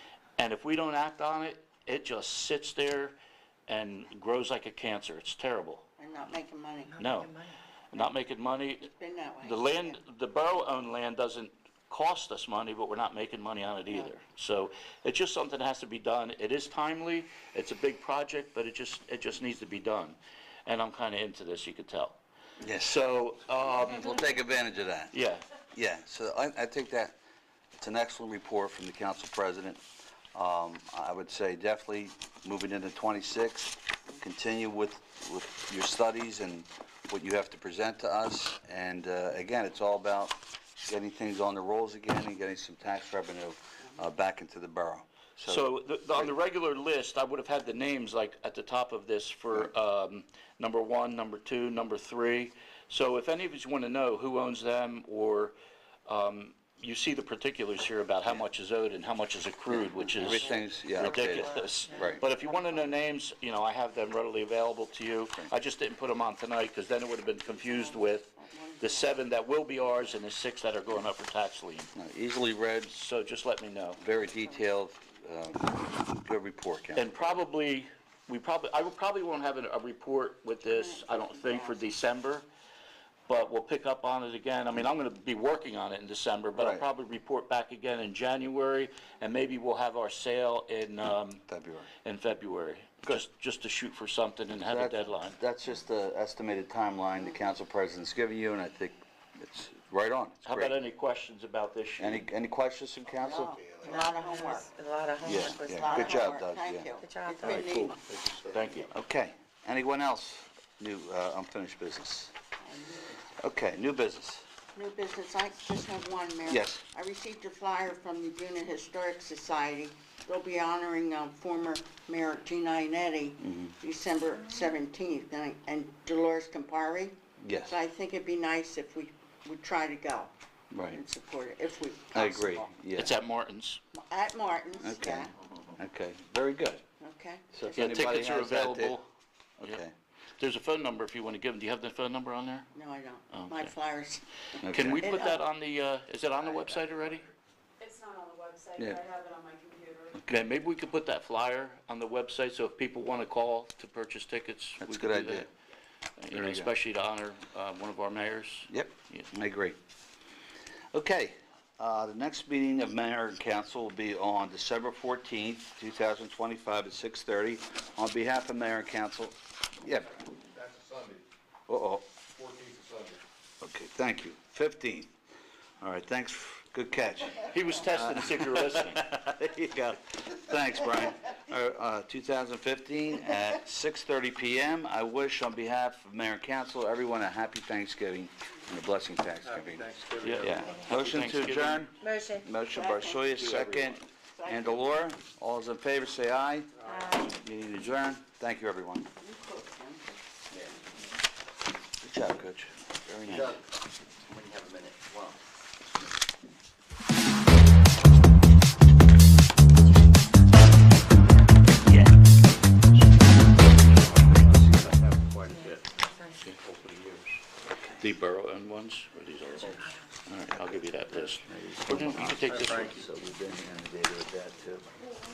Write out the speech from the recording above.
And if we don't act on it, it just sits there and grows like a cancer. It's terrible. and not making money. No, not making money. Been that way. The land, the borough-owned land doesn't cost us money, but we're not making money on it either. So it's just something that has to be done. It is timely, it's a big project, but it just, it just needs to be done. And I'm kind of into this, you could tell. Yes, So, um, we'll take advantage of that. yeah, Yeah, so I, I think that it's an excellent report from the council president. Um, I would say definitely moving into 26, continue with, with your studies and what you have to present to us. And, uh, again, it's all about getting things on the rolls again and getting some tax revenue, uh, back into the borough. so the- the- on the regular list, I would have had the names like at the top of this for, um, number one, number two, number three. So if any of you want to know who owns them or, um, you see the particulars here about how much is owed and how much is accrued, which is. Everything's, yeah, updated. ridiculous. Right. But if you want to know names, you know, I have them readily available to you. I just didn't put them on tonight because then it would have been confused with the seven that will be ours and the six that are going up for tax lien. Uh, Easily read, So just let me know. very detailed, uh, good report, Ken. And probably, we probably, I will- probably won't have a, a report with this, I don't think, for December, but we'll pick up on it again. I mean, I'm gonna be working on it in December, but I'll Right. probably report back again in January, and maybe we'll have our sale in, um, February. in February. Just, just to shoot for something and have a That's- deadline. That's just the estimated timeline the council president's giving you, and I think it's right on. It's How great. about any questions about this sheet? Any, any questions from No, council? Oh, a lot of homework. A lot of Yeah, homework was yeah. lot done. Good of job, homework. Doug, yeah. Thank you. Good job, It's Doug. been neat. Thank you. Okay. Anyone else? New, uh, unfinished business? Okay, new business. New business, I just have one, Mayor. Yes. I received a flyer from the Buena Historic Society. They'll be honoring um, former Mayor Gina Inetti, Mm-hmm. December 17th, and I- and Dolores Campari. Yes. So I think it'd be nice if we would try to go Right. and support it, if we possible. I agree, yeah. It's at Martin's. At Martin's, Okay. yeah, Okay, very good. okay. So if Yeah, anybody tickets are has that, they- available. Yeah. Okay. There's a phone number if you want to give them. Do you have the phone number on there? No, I Oh, don't. My Okay. flyers. Can okay. we put that on the, uh, is it on the website already? It's not on the website, Yeah. but I have it on my computer. Okay, maybe we could put that flyer on the website, so if people want to call to purchase tickets. we That's a could good do idea. that. You There know, you go. especially to honor, uh, one of our mayors. Yep, Yeah. I agree. Okay, uh, the next meeting of mayor and council will be on December 14th, 2025 at 6:30. On behalf of mayor and council, yeah, That's a Sunday, uh-oh, fourteenth of Sunday. okay, thank you. 15th, all right, thanks, good catch. He was testing to see if you were Uh, listening. There you go. Thanks, Brian. All right, uh, 2015 at 6:30 PM. I wish on behalf of mayor and council, everyone a happy Thanksgiving and a blessing Thanksgiving. Yeah, motion to Thanksgiving. adjourn? Motion. Motion by Shoya, second. And Delora, all those in favor, say aye. Aye. Meeting adjourned. Thank you, everyone. Good job, Coach. Very nice. The borough-owned ones, or these are ours? All right, I'll give you that list. Or no, You can take this one. So we've been inundated with that, too.